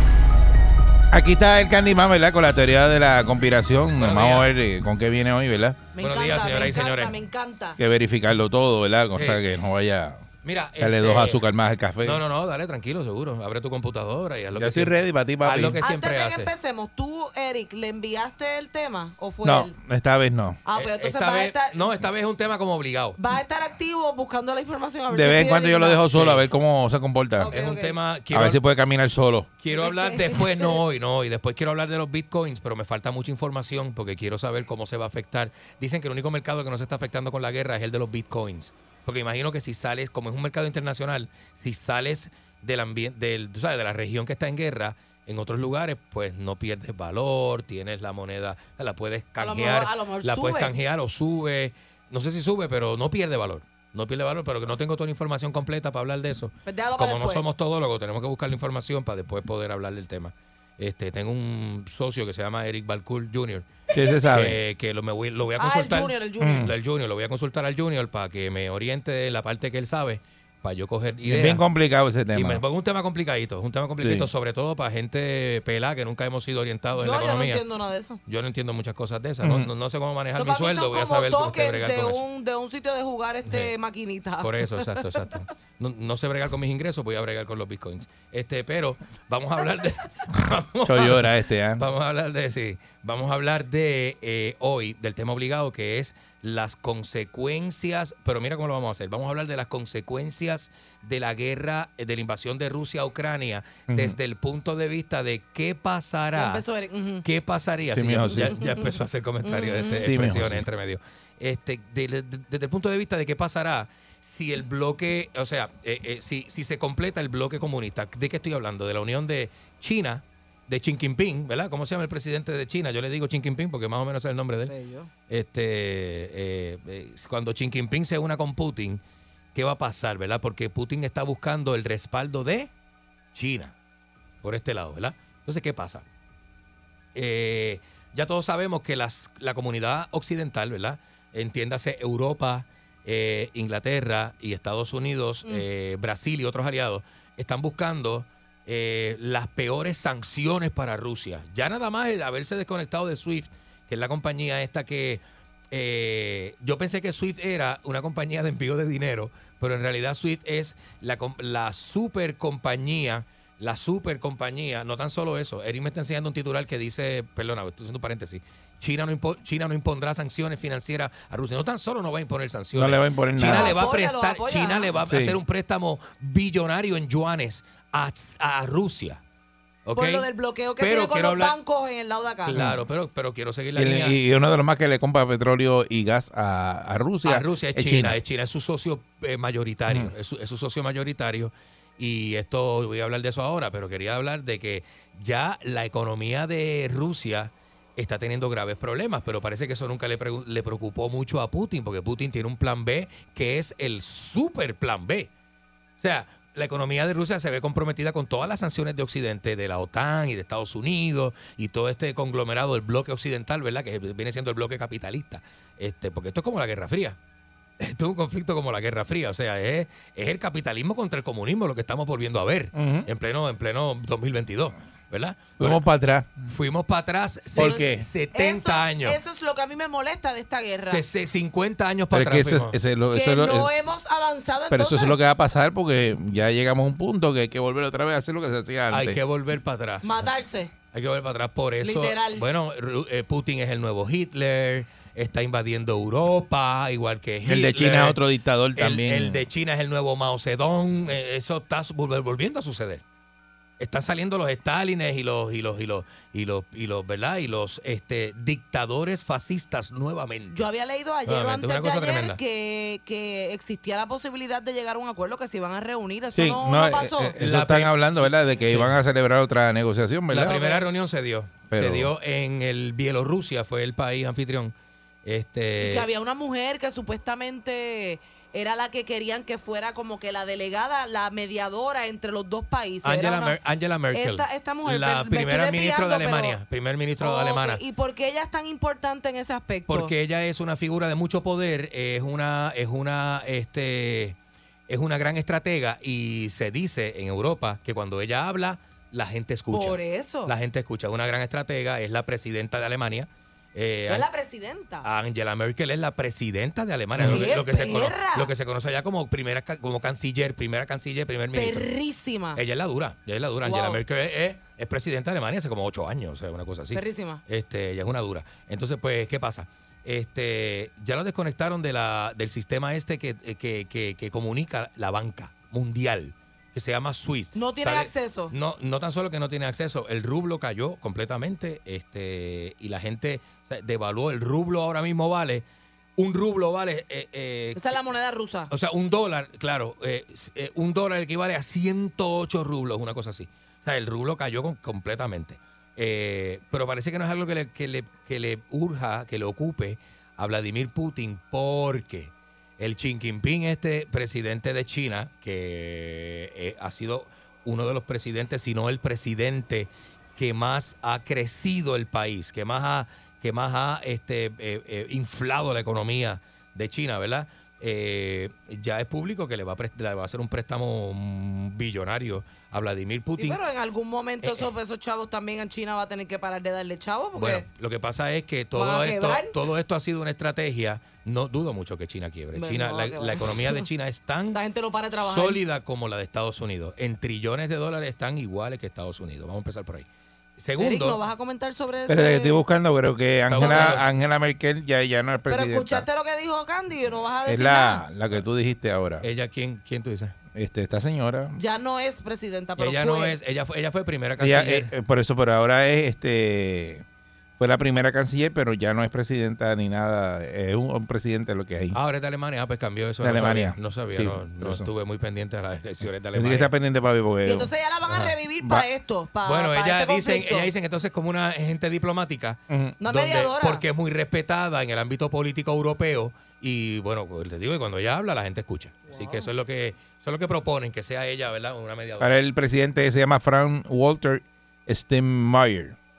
Aquí está el Candyman, ¿verdad? Con la teoría de la conspiración. Vamos a ver eh, con qué viene hoy, ¿verdad? Me Buenos encanta, días, señoras me y señores. encanta, me encanta. Que verificarlo todo, ¿verdad? O sea, Sí. que no vaya Mira, a darle este, dos azúcar más al café. No, no, no, dale, tranquilo, seguro. Abre tu computadora y haz lo Ya que estoy siempre- ready para ti, papi. Haz lo que Antes siempre Antes de hace. que empecemos, ¿tú, Eric, le enviaste el tema o fue No, él? esta vez no. Ah, pues entonces Eh, Esta vas a, vez, estar, no, esta vez es un tema como obligado. vas a estar activo buscando la información. A ver De si vez en pide cuando yo lo ayuda. dejo solo a ver cómo se comporta. es un tema. A Quiero, ver si puede caminar solo. quiero hablar después, no hoy, no hoy. Después quiero hablar de los bitcoins, pero me falta mucha información porque quiero saber cómo se va a afectar. Dicen que el único mercado que no se está afectando con la guerra es el de los bitcoins. Porque imagino que si sales, como es un mercado internacional, si sales del ambiente, del, tú sabes, de la región que está en guerra, en otros lugares, pues no pierdes valor, tienes la moneda, la puedes A lo canjear, mejor- a lo mejor la puedes sube. canjear o sube. No sé si sube, pero no pierde valor. No pierde valor, pero que no tengo toda la información completa para hablar de eso. Pues déjalo para Como no después. somos todólogos, tenemos que buscar la información para después poder hablar del tema. Este, tengo un socio que se llama Eric Balcour Jr. Sí, se sabe. Que, que lo, me voy, lo voy a Ah, el consultar. Junior, el Junior. Mm. El Junior, lo voy a consultar al Junior para que me oriente de la parte que él sabe, para yo coger ideas. Es bien complicado ese Y tema. me es un tema complicadito, es un tema complicadito, Sí. sobre todo para gente pelada que nunca hemos sido orientados Yo, en la yo no economía. entiendo nada de eso. Yo no entiendo muchas cosas de esas. No, Ujú. no- no sé cómo manejar Pero mi para mí sueldo. son Voy a como saber cómo usted tokens bregar de con eso. un, de un sitio de jugar este Sí. maquinita. Por eso, exacto, exacto. No, no sé bregar con mis ingresos, voy a bregar con los bitcoins. Este, pero vamos a hablar de. vamos Yo a- llora este, ¿ah? Vamos a hablar de, sí, vamos a hablar de eh, hoy, del tema obligado, que es las consecuencias, pero mira cómo lo vamos a hacer, vamos a hablar de las consecuencias de la guerra, eh, de la invasión de Rusia a Ucrania, Ujú. desde el punto de vista de qué Ya pasará, empezó Eric, ujú. qué pasaría, Sí, si mijo, ya, sí. ya- ya empezó a hacer comentarios, Ujú. este, Sí, mijo, expresiones sí. entre medio, este, de- de- desde el punto de vista de qué pasará si el bloque, o sea, eh, eh, si, si se completa el bloque comunista, ¿de qué estoy hablando? De la unión de China, de Xi Jinping, ¿verdad? ¿Cómo se llama el presidente de China? Yo le digo Xi Jinping porque más o menos es el nombre de él. Este, eh, eh, cuando Xi Jinping se una con Putin, ¿qué va a pasar, verdad? Porque Putin está buscando el respaldo de China por este lado, ¿verdad? Entonces, ¿qué pasa? Eh, ya todos sabemos que las, la comunidad occidental, ¿verdad? Entiéndase Europa, eh, Inglaterra y Estados Unidos, Mm. eh, Brasil y otros aliados, están buscando eh, las peores sanciones para Rusia. Ya nada más el haberse desconectado de SWIFT, que es la compañía esta que... eh, yo pensé que SWIFT era una compañía de envío de dinero, pero en realidad SWIFT es la, com- la super compañía la super compañía, no tan solo eso, Eric me está enseñando un titular que dice, perdona, estoy haciendo un paréntesis, China no, impo- China no impondrá sanciones financieras a Rusia. No tan solo no va a imponer sanciones. No le va a imponer China nada. Le va a Apóyalo, prestar, apóyalo. China le va a Sí. hacer un préstamo billonario en yuanes a, a Rusia. ¿ok? Por lo del bloqueo que Pero tiene con quiero los hablar- bancos en el lado de acá. Claro, pero, pero quiero seguir Y, la línea. el- y uno de los más que le compra petróleo y gas a, a Rusia. A Rusia es China, es China, es su socio eh, mayoritario, Mm. es, su, es su socio mayoritario. Y esto, voy a hablar de eso ahora, pero quería hablar de que ya la economía de Rusia está teniendo graves problemas, pero parece que eso nunca le, pregu- le preocupó mucho a Putin, porque Putin tiene un plan B que es el super plan B. O sea, la economía de Rusia se ve comprometida con todas las sanciones de Occidente, de la OTAN y de Estados Unidos y todo este conglomerado del bloque occidental, ¿verdad? Que viene siendo el bloque capitalista. Este, porque esto es como la Guerra Fría. Esto es un conflicto como la Guerra Fría. O sea, es, es el capitalismo contra el comunismo lo que estamos volviendo a ver Ujú. en pleno en pleno 2022, ¿verdad? Fuimos para atrás. Fuimos para atrás ¿Por se- qué? 70 años. Eso es lo que a mí me molesta de esta guerra. Se- se- 50 años para Pero es que eso atrás. es, fuimos. ese es lo- que eso es lo- no es- hemos avanzado pero eso entonces. es lo que va a pasar porque ya llegamos a un punto que hay que volver otra vez a hacer lo que se hacía antes. Hay que volver para atrás. Matarse. Hay que volver para atrás por eso. Literal. Bueno, Ru- eh, Putin es el nuevo Hitler, está invadiendo Europa, igual que Hitler. El de China es otro dictador El- también. El de China es el nuevo Mao Zedong. eh, Eso está su- vol- volviendo a suceder. Están saliendo los Stalines y los y los y los y los y los, ¿verdad? Y los este dictadores fascistas nuevamente. Yo había leído ayer o Nuevamente, antes una de cosa ayer tremenda. que, que existía la posibilidad de llegar a un acuerdo que se iban a reunir. Eso Sí, no, no, no eh, pasó. eh, eso La están pri- hablando, ¿verdad? De que Sí. iban a celebrar otra negociación, ¿verdad? La primera reunión se dio. Pero- Se dio en el Bielorrusia, fue el país anfitrión. Este Y que había una mujer que supuestamente era la que querían que fuera como que la delegada, la mediadora entre los dos países. Era Angela, una- Mer- Angela Merkel. Esta, esta mujer. la me- me primera estoy ministra de desviando, Alemania. Primer ministro pero- de Ok, Alemania. ¿Y por qué ella es tan importante en ese aspecto? Porque ella es una figura de mucho poder, es una, es una, este, es una gran estratega y se dice en Europa que cuando ella habla, la gente escucha. Por eso. La gente escucha. Una gran estratega es la presidenta de Alemania. Eh, Ella es la presidenta. Angela Merkel es la presidenta de Alemania, lo ¡Qué que, lo que se, cono- perra! lo que se conoce allá como primera ca- como canciller, primera canciller, primer ministro. Perrísima. Ella es la dura, ella es la dura. Angela Wow. Merkel es, es- es presidenta de Alemania hace como ocho años, o sea, una cosa así. Perrísima. Este, ella es una dura. Entonces, pues, ¿qué pasa? Este, ya lo desconectaron de la, del sistema este que, que, que- que comunica la banca mundial, que se llama SWIFT. No tienen Sale- acceso. No, no tan solo que no tiene acceso, el rublo cayó completamente, este, y la gente o sea, devaluó. El rublo ahora mismo vale, un rublo vale eh, eh, Esa es la moneda rusa. o sea, un dólar, claro, eh, eh, un dólar equivale a 108 rublos, una cosa así. O sea, el rublo cayó con- completamente. Eh, pero parece que no es algo que le, que, le, que le urja, que le ocupe a Vladimir Putin, porque el Xi Jinping, este presidente de China, que eh, ha sido uno de los presidentes, si no el presidente que más ha crecido el país, que más ha, que más ha este, eh, eh, inflado la economía de China, ¿verdad? eh, ya es público que le va, a prest- le va a hacer un préstamo mm, billonario a Vladimir Y Putin. pero en algún momento Eh, esos, esos chavos también en China va a tener que parar de darle chavos porque Bueno, lo que pasa es que ¿Van todo a esto, quebrar? todo esto ha sido una estrategia. No dudo mucho que China quiebre. Bueno, China, no, la, que la bueno. economía de China es tan la gente no para de trabajar. sólida como la de Estados Unidos. En trillones de dólares están iguales que Estados Unidos. Vamos a empezar por ahí. Segundo, Eric, ¿no vas a comentar sobre eso? Pero estoy buscando, creo que buscando. Angela, Angela Merkel ya, ya no es Pero presidenta. escuchaste lo que dijo Candy, no vas a Es decir la, nada. la que tú dijiste ahora. ella quién, quién tú dices? Este, esta señora. Ya no es presidenta, pero ella fue. no es, ella fue, ella fue primera Ella, canciller. eh, eh, por eso, pero ahora es este. Fue la primera canciller, pero ya no es presidenta ni nada. Es un, un presidente lo que hay. Ahora es de Alemania, ah, pues cambió eso. De no Alemania. sabía, no, sabía, Sí, no, por no eso. estuve muy pendiente a las elecciones de Así que Alemania. está pendiente, papi, porque. Y entonces ya la van a revivir Va- para esto, para bueno, para ella este dicen, conflicto. ella dicen entonces como una gente diplomática, Ujú. Una donde- mediadora. porque es muy respetada en el ámbito político europeo y bueno, pues, te digo que cuando ella habla la gente escucha. Así que eso es lo que eso es lo que proponen que sea ella, ¿verdad? Una mediadora. Ahora el presidente se llama Frank Walter Steinmeier.